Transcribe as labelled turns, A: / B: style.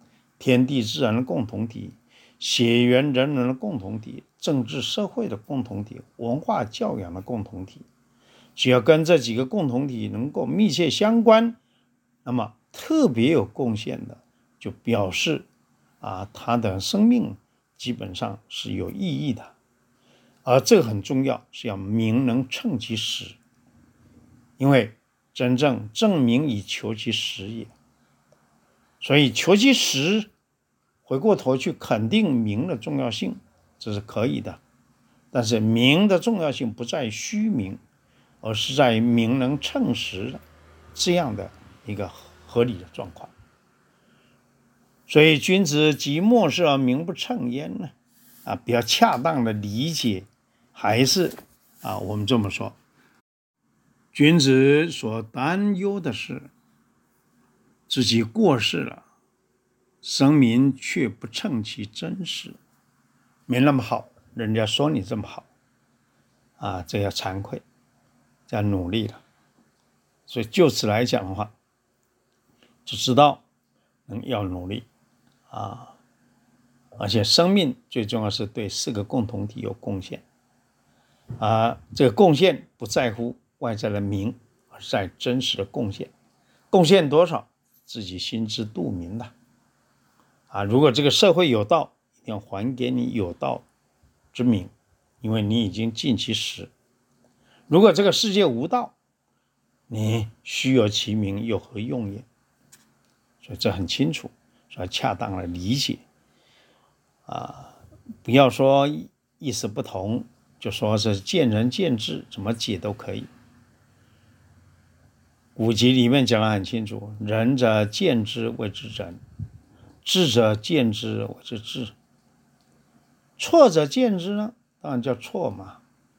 A: 天地自然的共同体、血缘人伦的共同体、政治社会的共同体、文化教养的共同体。只要跟这几个共同体能够密切相关，那么特别有贡献的，就表示啊，他的生命基本上是有意义的，而这个很重要，是要名能称其实，因为真正正名以求其实也。所以求其实，回过头去肯定名的重要性，这是可以的。但是名的重要性不在虚名，而是在于名能称实的这样的一个合理的状况。所以君子及末世而名不称焉呢？啊，比较恰当的理解还是啊，我们这么说：君子所担忧的是自己过世了，声名却不称其真实，没那么好，人家说你这么好，啊，这要惭愧，这要努力了。所以就此来讲的话，就知道能要努力。啊，而且生命最重要是对四个共同体有贡献，啊，这个贡献不在乎外在的名，而在真实的贡献，贡献多少自己心知肚明的，啊，如果这个社会有道，一定要还给你有道之名，因为你已经尽其实；如果这个世界无道，你虚有其名有何用也？所以这很清楚。所以恰当的理解，啊，不要说意思不同，就说是见仁见智，怎么解都可以。古籍里面讲得很清楚：仁者见之谓之仁，智者见之谓之智，错者见之呢，当然叫错嘛。